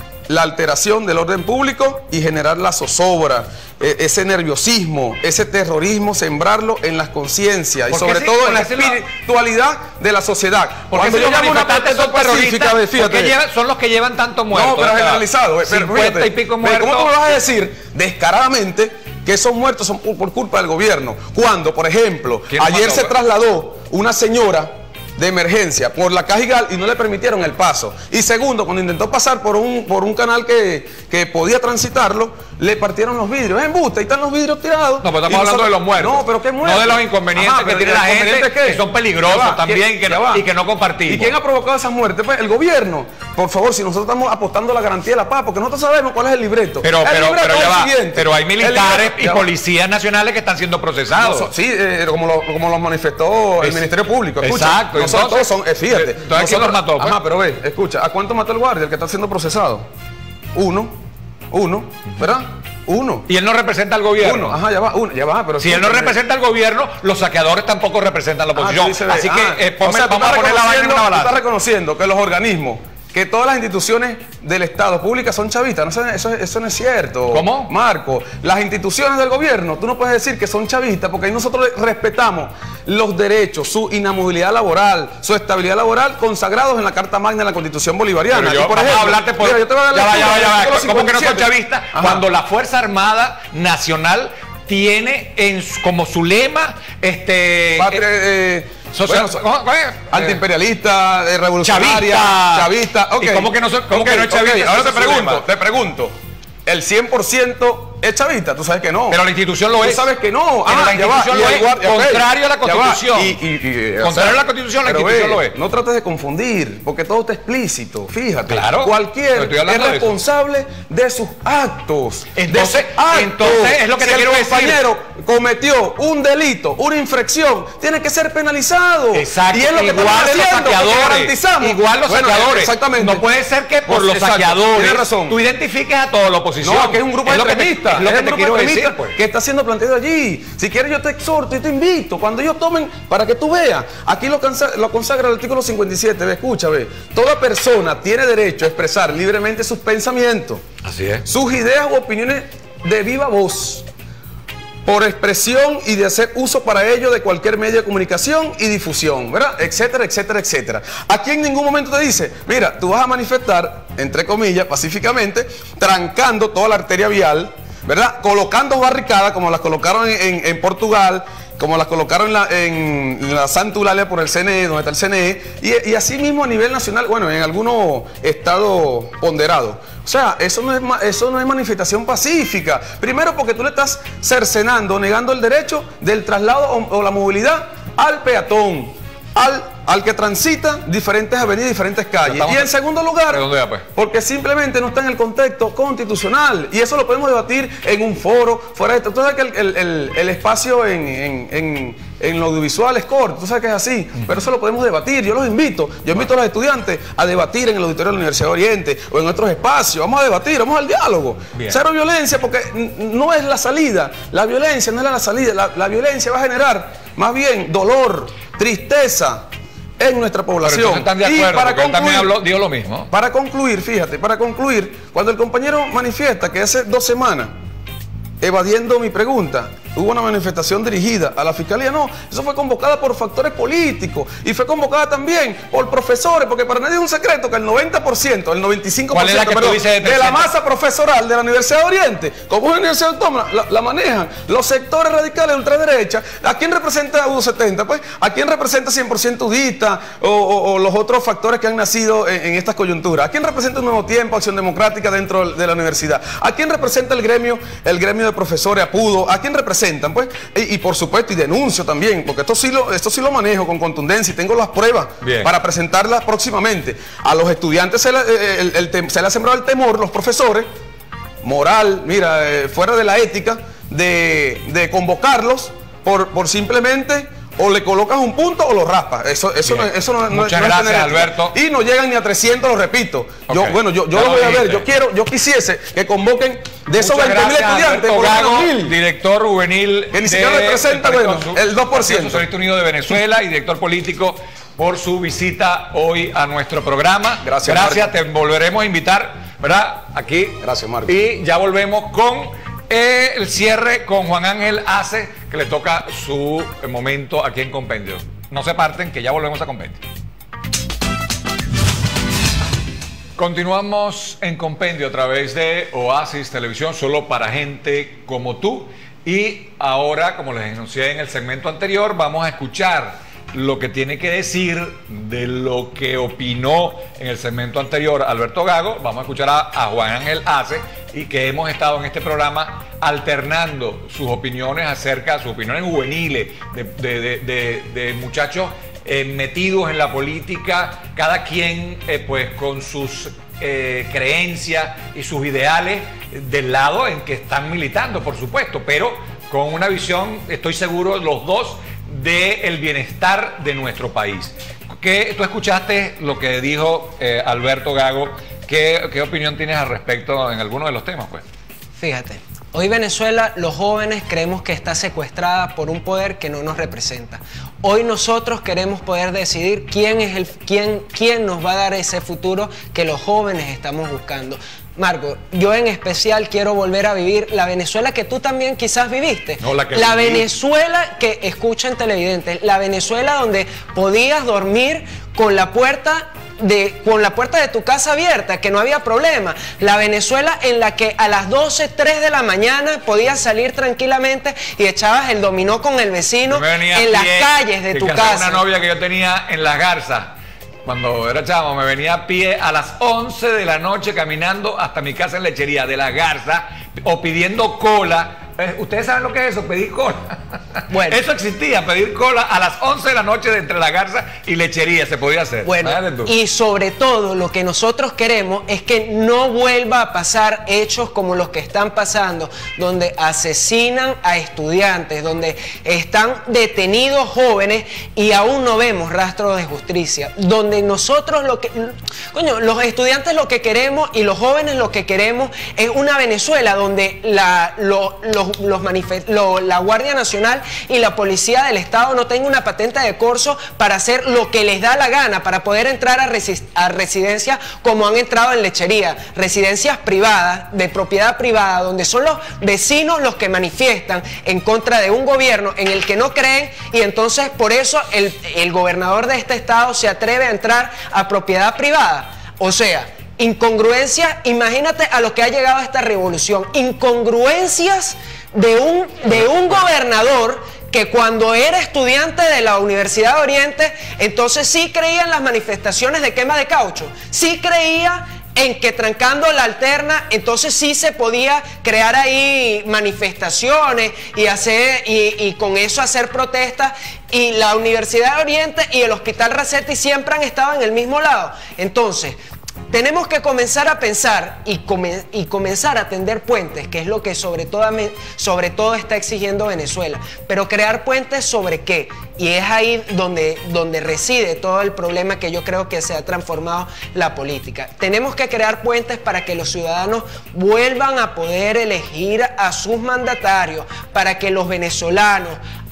la alteración del orden público y generar la zozobra, eh, ese nerviosismo, ese terrorismo, sembrarlo en las conciencias y ¿Por qué sobre todo en la lo- espiritualidad de la sociedad. Porque si los llamo una protesta pacífica, ve, fíjate. son los que llevan tanto muertos. No, pero generalizado. ve, pero 50 fíjate, y pico muertos. ¿Cómo tú me vas a decir descaradamente que esos muertos son por, culpa del gobierno? Cuando, por ejemplo, ¿Quién los ayer mató, se trasladó una señora de emergencia por la Cajigal y no le permitieron el paso. Y segundo, cuando intentó pasar por un, por un canal que, que podía transitarlo, le partieron los vidrios. Es embuste, ahí están los vidrios tirados. No, pero estamos hablando nosotros- de los muertos. No, pero qué muertos. No de los inconvenientes que tiene ¿y la gente, qué? que son peligrosos va, también ¿quién- y que va. y que no compartimos. ¿Y quién ha provocado esas muertes? Pues el gobierno. Por favor, si nosotros estamos apostando a la garantía de la paz, porque nosotros sabemos cuál es el libreto. Pero, El pero, libreto pero ya va. Pero hay militares y policías nacionales que están siendo procesados. No, so- sí, eh, como, lo, como lo manifestó el Ministerio Público. Exacto, No son todos, son, eh, fíjate. entonces, ¿quién los mató, pues? Ajá, pero ve, escucha, ¿a cuánto mató el guardia, el que está siendo procesado? Uno, uno, ¿verdad? Uno. Y él no representa al gobierno. Uno, ajá, ya va, uno, ya va, pero Si él no representa al gobierno, los saqueadores tampoco representan la Ah, oposición. tú ve, Así que ah, eh, ponme- o sea, tú vamos a poner la vaina en una tú balanza. estás reconociendo que los organismos, que todas las instituciones del Estado públicas son chavistas. No, eso, eso- eso no es cierto. ¿Cómo? Marco, las instituciones del gobierno, tú no puedes decir que son chavistas porque ahí nosotros respetamos los derechos, su inamovilidad laboral, su estabilidad laboral consagrados en la Carta Magna de la Constitución Bolivariana. Pero yo, Y, por ejemplo, hablarte por. mira, yo te voy a dar ya va, lectura ya va, del ya va. artículo ¿Cómo que no son 57? chavistas? Ajá. Cuando la Fuerza Armada Nacional tiene en como su lema este Patria, eh, eh, social- bueno, so- ¿cómo- cómo es? antiimperialista, eh, revolucionaria, Chavista. chavista. ¿Y cómo que no son- cómo Ok, que no es chavista? Ahora te pregunto, te pregunto. ¿El 100% es chavista? Tú sabes que no. Pero la institución lo Tú es. sabes que no. Ah, la va, institución lo el es, guardia- contrario a la Constitución. y- y- y, o Contrario sea, a la Constitución, la institución ve, lo es. No trates de confundir, porque todo está explícito. Fíjate. Claro, Cualquier es de responsable de sus actos. de Entonces- sus actos. entonces es lo que Si te el quiero decir. compañero cometió un delito, una infracción, tiene que ser penalizado. Exacto, Y es lo que igual estamos de los haciendo, porque saqueadores. garantizamos. Igual los Bueno, saqueadores. Exactamente. No puede ser que por Pues, los exacto, saqueadores razón. tú identifiques a toda la oposición. No, que es un grupo Es extremista. Es lo que te quiero decir, pues. que está siendo planteado allí. Si quieres, yo te exhorto y te invito. Cuando ellos tomen, para que tú veas, aquí lo, cansa- lo consagra el artículo 57. Ve, escucha, ve. Toda persona tiene derecho a expresar libremente sus pensamientos, Así es. sus ideas u opiniones de viva voz. Por expresión y de hacer uso para ello de cualquier medio de comunicación y difusión, ¿verdad? Etcétera, etcétera, etcétera. Aquí en ningún momento te dice, mira, tú vas a manifestar, entre comillas, pacíficamente, trancando toda la arteria vial, ¿verdad? Colocando barricadas como las colocaron en, Portugal, como las colocaron en la, en, Santa Eulalia por el CNE, donde está el CNE, y, así mismo a nivel nacional, bueno, en algunos estados ponderados. O sea, eso no, es, eso no es manifestación pacífica. Primero porque tú le estás cercenando, negando el derecho del traslado o, o la movilidad al peatón, al, al que transita diferentes avenidas, diferentes calles. Estamos- Y en segundo lugar, pues. porque simplemente no está en el contexto constitucional. Y eso lo podemos debatir en un foro, fuera de esto. Tú sabes que el, el- el- el espacio en, en- en- en lo audiovisual es corto, tú sabes que es así. Pero eso lo podemos debatir. Yo los invito, yo invito a los estudiantes a debatir en el auditorio de la Universidad de Oriente o en otros espacios. Vamos a debatir, vamos al diálogo. Bien. Cero violencia, porque no es la salida. La violencia no es la salida. La, la violencia va a generar más bien dolor, tristeza en nuestra población. están de Y acuerdo, para porque él también concluir- habló, dijo lo mismo. para concluir, fíjate, para concluir, cuando el compañero manifiesta que hace dos semanas, evadiendo mi pregunta, hubo una manifestación dirigida a la fiscalía. No, eso fue convocada por factores políticos y fue convocada también por profesores, porque para nadie es un secreto que el 90%, el 95% ¿Cuál es la que tú perdón, dices de de la 300? masa profesoral de la Universidad de Oriente, como una universidad autónoma, la, la manejan los sectores radicales de ultraderecha. ¿A quién representa U70? Pues, ¿a quién representa 100% UDITA o, o- o los otros factores que han nacido en, en estas coyunturas? ¿A quién representa un nuevo tiempo, acción democrática dentro de la universidad? ¿A quién representa el gremio, el gremio de profesores, APUDO? ¿A quién Pues, y, y por supuesto, y denuncio también, porque esto sí, lo, esto sí lo manejo con contundencia y tengo las pruebas Bien. para presentarlas próximamente. A los estudiantes se, le- eh, el- el tem- se le ha sembrado el temor, los profesores, moral, mira, eh, fuera de la ética, de, de convocarlos por, por simplemente o le colocas un punto o lo raspas. Eso, eso, no, eso no, Muchas no gracias. Alberto. Y no llegan ni a 300, lo repito. Yo, bueno, yo, yo lo voy a ver. Yo quiero, yo quisiese que convoquen de esos Muchas 20 mil estudiantes, por Gago, director juvenil Que ni siquiera representa, bueno, el 2%. Partido Socialista Unido de Venezuela y director político por su visita hoy a nuestro programa. Gracias, Gracias, Marco. te volveremos a invitar, ¿verdad? Aquí. Gracias, Marco. Y ya volvemos con el cierre con Juan Ángel Ace, que le toca su eh, momento aquí en Compendio. No se parten, que ya volvemos a Compendio. Continuamos en Compendio a través de Oasis Televisión, solo para gente como tú. Y ahora, como les anuncié en el segmento anterior, vamos a escuchar lo que tiene que decir de lo que opinó en el segmento anterior Alberto Gago. Vamos a escuchar a, Juan Ángel Ace y que hemos estado en este programa alternando sus opiniones acerca, sus opiniones juveniles de- de- de muchachos eh, metidos en la política, cada quien eh, pues con sus eh, creencias y sus ideales del lado en que están militando, por supuesto, pero con una visión, estoy seguro, los dos, del bienestar de nuestro país. ¿Qué, tú escuchaste lo que dijo eh, Alberto Gago. ¿Qué, qué opinión tienes al respecto en alguno de los temas? Pues? Fíjate, hoy Venezuela, los jóvenes creemos que está secuestrada por un poder que no nos representa. Hoy nosotros queremos poder decidir quién es el quién quién nos va a dar ese futuro que los jóvenes estamos buscando. Marco, yo en especial quiero volver a vivir la Venezuela que tú también quizás viviste. No, la que la. Venezuela que escuchan televidentes, la Venezuela donde podías dormir con la puerta de, con la puerta de tu casa abierta, que no había problema. La Venezuela en la que a las 12, 3 de la mañana podías salir tranquilamente y echabas el dominó con el vecino en las calles de tu casa. Una novia que yo tenía en Las Garzas. Cuando era chavo, me venía a pie a las 11 de la noche caminando hasta mi casa en lechería de Las Garzas o pidiendo cola. Eh, ¿Ustedes saben lo que es eso? Pedir cola. Bueno. Eso existía, pedir cola a las 11 de la noche de entre La Garza y lechería se podía hacer. Bueno, y sobre todo lo que nosotros queremos es que no vuelva a pasar hechos como los que están pasando, donde asesinan a estudiantes, donde están detenidos jóvenes y aún no vemos rastro de justicia, donde nosotros lo que, coño, los estudiantes lo que queremos y los jóvenes lo que queremos es una Venezuela donde la, lo- los, los la Guardia Nacional y la Policía del Estado no tengan una patente de corso para hacer lo que les da la gana, para poder entrar a residencias como han entrado en lechería, residencias privadas, de propiedad privada, donde son los vecinos los que manifiestan en contra de un gobierno en el que no creen y entonces por eso el, el gobernador de este estado se atreve a entrar a propiedad privada. O sea, incongruencias, imagínate a lo que ha llegado esta revolución, incongruencias de un, de un gobernador que cuando era estudiante de la Universidad de Oriente, entonces sí creía en las manifestaciones de quema de caucho, sí creía en que trancando la alterna, entonces sí se podía crear ahí manifestaciones y hacer y, y con eso hacer protestas. Y la Universidad de Oriente y el Hospital Racetti siempre han estado en el mismo lado. Entonces, tenemos que comenzar a pensar y, come- y comenzar a tender puentes, que es lo que sobre todo, está exigiendo Venezuela. Pero crear puentes sobre qué? Y es ahí donde reside todo el problema que yo creo que se ha transformado la política. Tenemos que crear puentes para que los ciudadanos vuelvan a poder elegir a sus mandatarios, para que los venezolanos